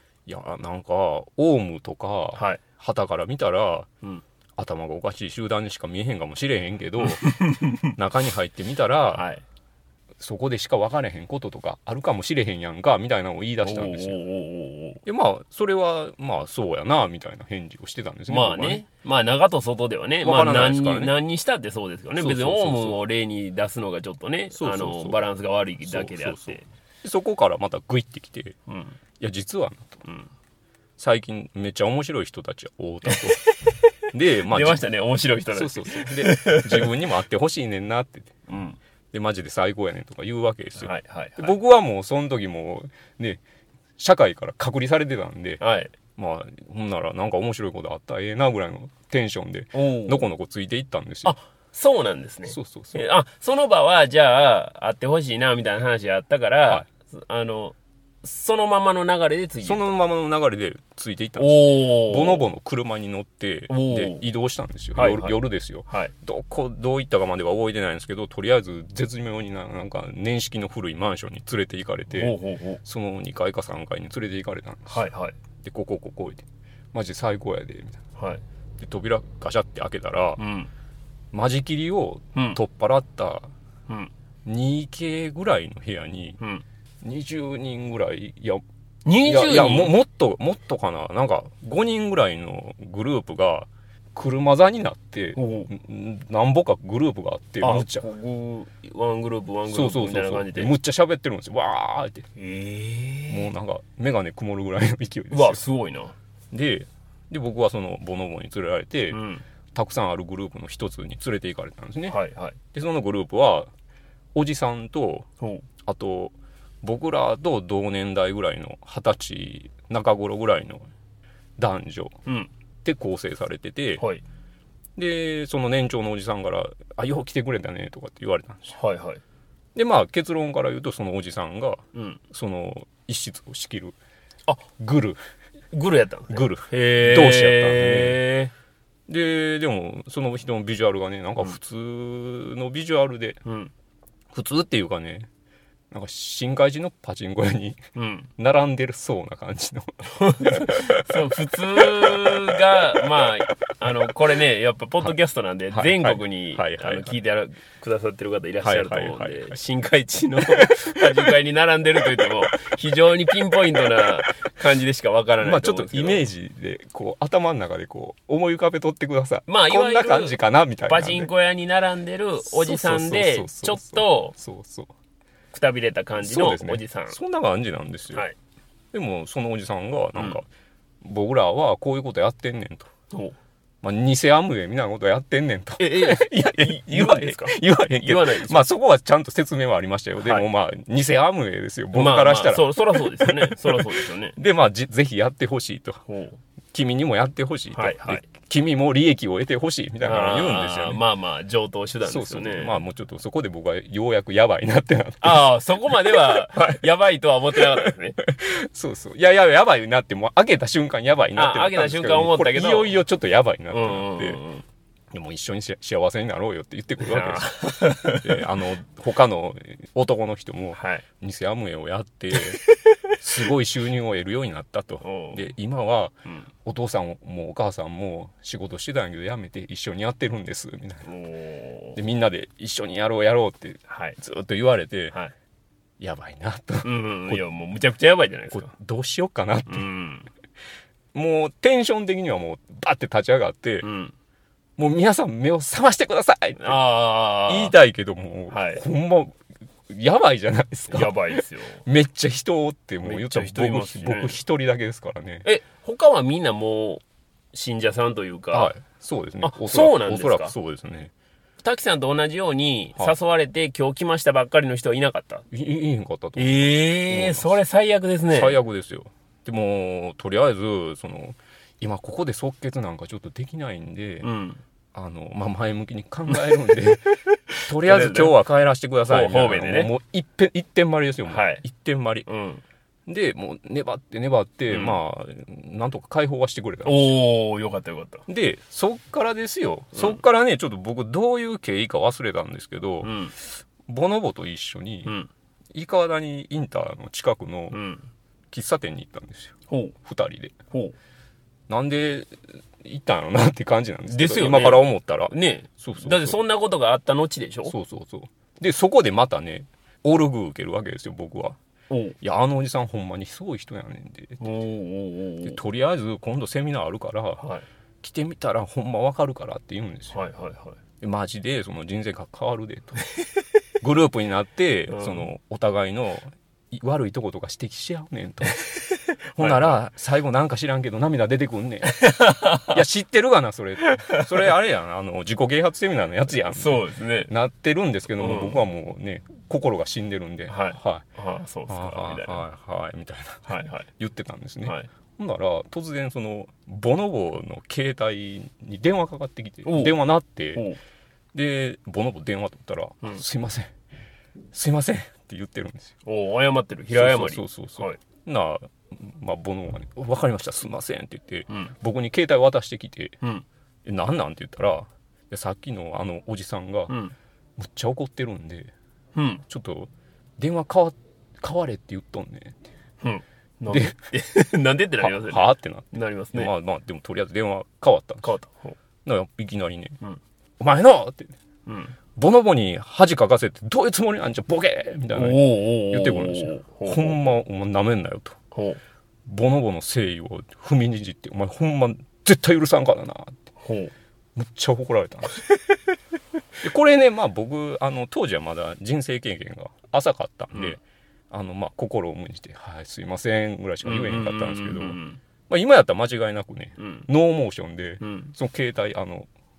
いやなんかオウムとか、はい。旗から見たらうん。頭がおかしい集団にしか見えへんかもしれへんけ ど中に入ってみたら、はい。そこでしか分からへんこととかあるかもしれへんやんかみたいなのを言い出したんですよおーおーおーおでまあそれはまあそうやなみたいな返事をしてたんですーねまあ僕はね、まあ長と外ではね、まわあからな何いですからねに、何にしたってそうですよね。そう別そうにそうそうオウムを例に出すのがちょっとね、そうあそうそうの、バランスが悪いだけであっそうそうて。でそこからまたグイってきてうん。いや実はなうん最近めっちゃ面白い人たち会 うたとでまあ出ましたね、面白い人だそうそうそうで自分にも会ってほしいねんなってうん。でマジで最高やねんとか言うわけですよ、はいはいではい。僕はもうその時もうね社会から隔離されてたんではい。まあほんならなんか面白いことあったらええなぐらいのテンションでおーのこのこついていったんですよあそうなんですね。そうそうそうえあその場はじゃあ会ってほしいなみたいな話があったから、はあのそのままの流れで次そのままの流れでついていったんですおおボノボの車に乗っておーで移動したんですよ、はいはい夜夜ですよはいどこどういったかまでは覚えてないんですけどとりあえず絶妙にななんか年式の古いマンションに連れて行かれほうてほうほうその2階か3階に連れて行かれたんですはいはいでここここ置いてマジ最高やでみたいなはいで扉ガシャって開けたら、うん間仕切りをうん取っ払ったうん、 2K ぐらいの部屋にうん、 20人ぐらいいやい20や人いやももっともっとかななんか5人ぐらいのグループが車座になっておおんなんぼかグループがあってあむっちゃここワングループワングルそうープそうみたそいうなそう感じでむっちゃ喋ってるんですよわーってえもうなんか眼鏡曇るぐらいの勢いえですうよわすごいなでで僕はそのボノボに連れられて、うんたくさんあるグループの一つに連れて行かれたんですね、はいはいでそのグループはおじさんとほあと僕らと同年代ぐらいの二十歳中頃ぐらいの男女ううんで構成されてて、はいでその年長のおじさんから「あよう来てくれたね」とかって言われたんですよはいはいでまあ結論から言うとそのおじさんがうんその一室を仕切るあグルグルやったんですねグルへえ同士やったでんででもその人のビジュアルがねなんか普通のビジュアルで、うん普通っていうかねなんか深海寺のパチンコ屋にうん並んでるそうな感じのそう、普通が、 まあ、あの、これね、やっぱ、ポッドキャストなんで、はい全国に、はいはいはいあの、聞いてあるくださってる方いらっしゃると思うんで、はいはいはいはい深海地の 果樹会に並んでると言っても、非常にピンポイントな感じでしかわからなまあいちとょっ思うんとですけイど。メージでこう頭の中でこう思い浮かべとってください、まあいわこゆんるな感じかなみたいなね、パチンコ屋に並んでるおじさんで、ちそょうっそうとそうそうそうそうくたびれた感じそのうおですねじさん。そんな感じなんですよ、はい。でもそのおじさんがなんか、僕らはこういうことやってんねんと、おまあ、偽アムウェイみたいなことやってんねんとえ、え、いやい 言わへんですか言わへんけ言どわないです。まあそこはちゃんと説明はありましたよ、ではもまあ偽アムウェイですよ僕からしたら、まあまあ、そ、そらそうですよね。そらそうですよね。でまあじぜひやって ほしいとほう。君にもやってほしいと、はいはいで君も利益を得てほしいみたいなのを言うんですよあーねまあまあ、上等手段ですよね。まあもうちょっとそこで僕はようやくやばいなってなって ああ、そこまでは、やばいとは思ってなかった ですね。そうそういやいややばいなってもう開けた瞬間やばいなってなったんですあ開けたけど瞬間思ったけどこれいよいよちょっとやばいなっうてんなって、うんうんでも一緒にし幸せになろうよって言ってくるわけですよであの他の男の人もはい。偽アムウェイをやって すごい収入を得るようになったとおうで今はうんお父さんもお母さんも仕事してたんやけどやめて一緒にやってるんですみたいなおーでみんなで一緒にやろうやろうってはい。ずっと言われてはい。やばいなとうんうん。いや、もうむちゃくちゃやばいじゃないですこうか。どうしようかなうん。もうテンション的にはもうバッて立ち上がってうん。もう皆さん目を覚ましてくださいってああ。言いたいけども、はいほんま、やばいじゃないですか。やばいですよ。めっちゃ人おって、もう言ったらめっちゃ人いま僕すね僕一人だけですからね。え、他はみんなもう、信者さんというか、はい。そうですね。あおらくそうなんですかおそらくそうですね。滝さんと同じようにはい誘われて、今日来ましたばっかりの人はいなかった。いいいへんかったと。ええそれ最悪ですね。最悪ですよ。でも、とりあえず、その、今ここで即決なんかちょっとできないんで、うん。あの、まあ、前向きに考える んで、とりあえず今日は帰らせてください。ほう方面でねもう一遍、一点張りですよ、もう。はい一点張り。うん。で、もう粘って粘って、うんまあ、なんとか解放はしてくれたんですよおおよかったよかった。で、そっからですよ。そっからね、ちょっと僕どういう経緯か忘れたんですけど、うん。ボノボと一緒にう、ん。伊川谷インターの近くのうん。喫茶店に行ったんですよ。ほう。二人で。ほなんで行ったんやろなって感じなんですけどですよね今から思ったら。う。ねえ。そうそうそうだってそんなことがあった後でしょそうそうそう。で、そこでまたね、オルグ受けるわけですよ、僕は。おういや、あのおじさんほんまにすごい人やねんで。おうおうおでうとりあえず今度セミナーあるからはい来てみたらほんまわかるからって言うんですよはいはいはでマジでその人生が変わるでと グループになっ て、うんそのお互いのい悪いとことか指摘し合うねん とほんなら最後なんか知らんけど涙出てくん ねんいや知ってるがなそれそれあれやんあの自己啓発セミナーのやつやんい。そうですね。なってるんですけども、うん僕はもうね心が死んでるんではいはああ、そういですか。みたいな。ははいはいはいみたいないは言ってたんですい。ね、はい。ほんなら突然そのボノボの携帯に電話かかってきておう電話鳴っおてうでボノボ電話取ったら「うんすいませんすいません」って言ってるんですよおう謝ってる。平謝り。そうそうそうそう、はい。なあまあボノボがね「分かりましたすいません」って言ってうん。僕に携帯渡してきてうん。 「えなんなん?」って言ったらいやさっきのあのおじさんがうん。むっちゃ怒ってるんでうん。ちょっと電話変わ変われって言っとんねんってうん。なんで なんでってなりますよはね。はあってなって、なりますね。まあまあでもとりあえず電話変わったんです変わった。ほうだからいきなりね、うんお前のって、うん。ボノボに恥かかせて、どういうつもりなんじゃ、ボケみたいな、お言ってくるんですよ。ほうほんま、お前舐めんなよと。ほうボノボの誠意を踏みにじって、お前ほんま、絶対許さんからなって。ほう。むっちゃ怒られたんです よでこれね、まあ僕、あの、当時はまだ人生経験が浅かったんで、うんあの、まあ心を無にして、はい、すいませんぐらいしか言えへんかったんですけど、うまん。あ今やったら間違いなくね、うん。ノーモーションでう、ん。その携帯、あの、